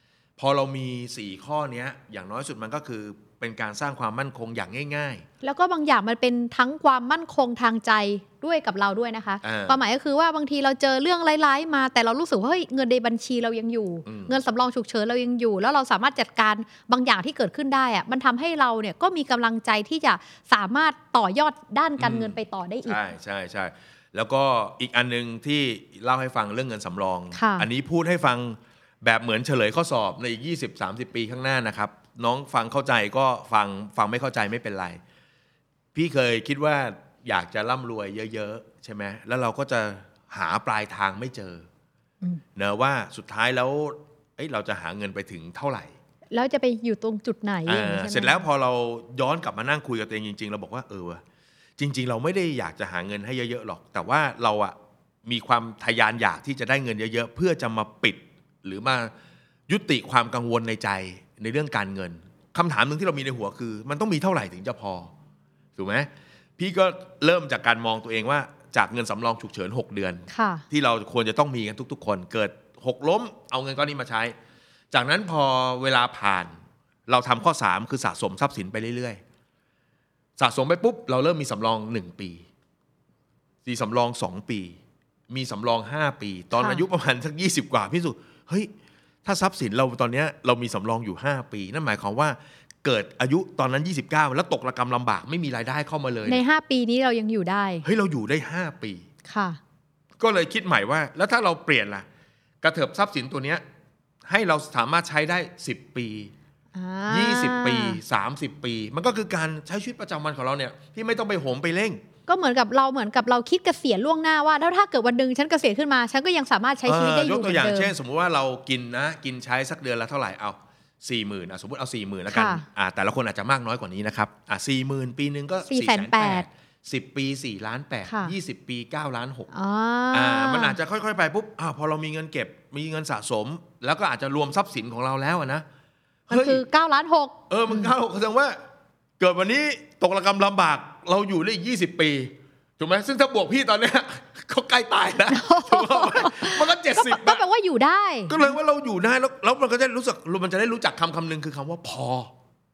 พอเรามี 4 ข้อเนี้ย อย่างน้อยสุดมันก็คือเป็นการสร้างความมั่นคงอย่างง่าย แล้วก็บางอย่างมันเป็นทั้งความมั่นคงทางใจด้วยกับเราด้วยนะคะ อ่า ความหมายก็คือว่าบางทีเราเจอเรื่องร้ายๆ มาแต่เรารู้สึกว่าเฮ้ยเงินในบัญชีเรายังอยู่ อืม เงินสำรองฉุกเฉินเรายังอยู่ แล้วเราสามารถจัดการบางอย่างที่เกิดขึ้นได้อะมันทำให้เราเนี่ยก็มีกำลังใจที่จะสามารถต่อยอดด้านการเงินไปต่อได้ ๆ อีก ใช่ใช่ใช่แล้วก็อีกอันหนึงที่เล่าให้ฟังเรื่องเงินสำรอง ค่ะ อันนี้พูดให้ฟังแบบเหมือนเฉลยข้อสอบในอีก 20-30 ปีข้างหน้านะครับ น้องฟังเข้าใจก็ฟังฟังไม่เข้าใจไม่เป็นไร พี่เคยคิดว่าอยากจะร่ำรวยเยอะ ๆ ใช่ไหมแล้วเราก็จะหาปลายทางไม่เจออ ม เนอะว่าสุดท้ายแล้วเอ้ยเราจะหาเงินไปถึงเท่าไหร่ แล้วจะไปอยู่ตรงจุดไหน อ่า อย่างนี้ใช่ไหม เสร็จแล้วพอเราย้อนกลับมานั่งคุยกับตัวเองจริง ๆ เราบอกว่าเออว่ะจริง ๆ เราไม่ได้อยากจะหาเงินให้เยอะ ๆ หรอก แต่ว่าเราอะมีความทะยานอยากที่จะได้เงินเยอะ ๆ เพื่อจะมาปิด หรือมายุติความกังวลในใจในเรื่องการเงินคำถามหนึ่งที่เรามีในหัวคือ มันต้องมีเท่าไหร่ถึงจะพอถูกไหมพี่ก็เริ่มจากการมองตัวเองว่าจากเงินสำรองฉุกเฉิน 6 เดือน ค่ะ ที่เราควรจะต้องมีกันทุก ๆ คนเกิดหกล้มเอาเงินก้อนนี้มาใช้ จากนั้นพอเวลาผ่านเราทำข้อ 3 คือสะสมทรัพย์สินไปเรื่อยๆ สะสมไปปุ๊บ เราเริ่มมีสำรอง 1 ปีมีสำรอง 2 ปี มีสำรอง 5 ปี ตอน ค่ะ อายุประมาณสัก 20 กว่าพี่สุเฮ้ย ถ้าทรัพย์สินเราตอนเนี้ยเรามีสำรองอยู่ 5 ปี นั่นหมายความว่าเกิดอายุตอนนั้น 29 แล้วตกระกำลำบากไม่มีรายได้เข้ามาเลย ใน เนี่ย 5 ปีนี้เรายังอยู่ได้ เฮ้ยเราอยู่ได้ 5 ปี ค่ะ ก็เลยคิดใหม่ว่า แล้วถ้าเราเปลี่ยนล่ะ กระเถิบทรัพย์สินตัวเนี้ยให้เราสามารถใช้ได้ 10 ปี อ่า 20 ปี 30 ปี มันก็คือการใช้ชีวิตประจำวันของเราเนี่ยที่ไม่ต้องไปโหมไปเร่ง ก็เหมือนกับเราเหมือนกับเราคิดเกษียณล่วงหน้าว่าแล้วถ้าเกิดวันหนึ่งฉันเกษียณขึ้นมา ฉันก็ยังสามารถใช้ชีวิตได้อยู่ เยกตัวอย่าง หมืดิม เช่น สมมุติว่าเรากินนะกินใช้สักเดือนละเท่าไหร่เอาสี่หมื่นสมมติเอาสี่หมื่นแล้วกัน ค่ะ อ่ะแต่ละคนอาจจะมากน้อยกว่านี้นะครับอ่ะสี่หมื่นปีหนึงก็ 480,000 สิบปีสี่ล้านแปด ค่ะ ยี่สิบปีเก้าล้านหก อ่า อ่ามันอาจจะค่อยๆไปปุ๊บอาวพอเรามีเงินเก็บมีเงินสะสม แล้วก็อาจจะรวมทรัพย์สินของเราแล้วอะนะ มัน เฮ้ย คือ9ล้านหก เออมันเข้าแสดงว่า เกิดวันนี้ตกระกำลำบากเราอยู่ได้ยี่สิบปีถูกไหมซึ่งถ้าบวกพี่ตอนเนี้ย ก็ใกล้ตาย แล้วถูกไหมมันก็เจ็ดสิบ ก็แปลว่าอยู่ได้ ก็เลยว่าเราอยู่ได้แล้วแล้วมันก็จะรู้สึกมันจะได้รู้จักคำคำหนึ่งคือคำว่าพอ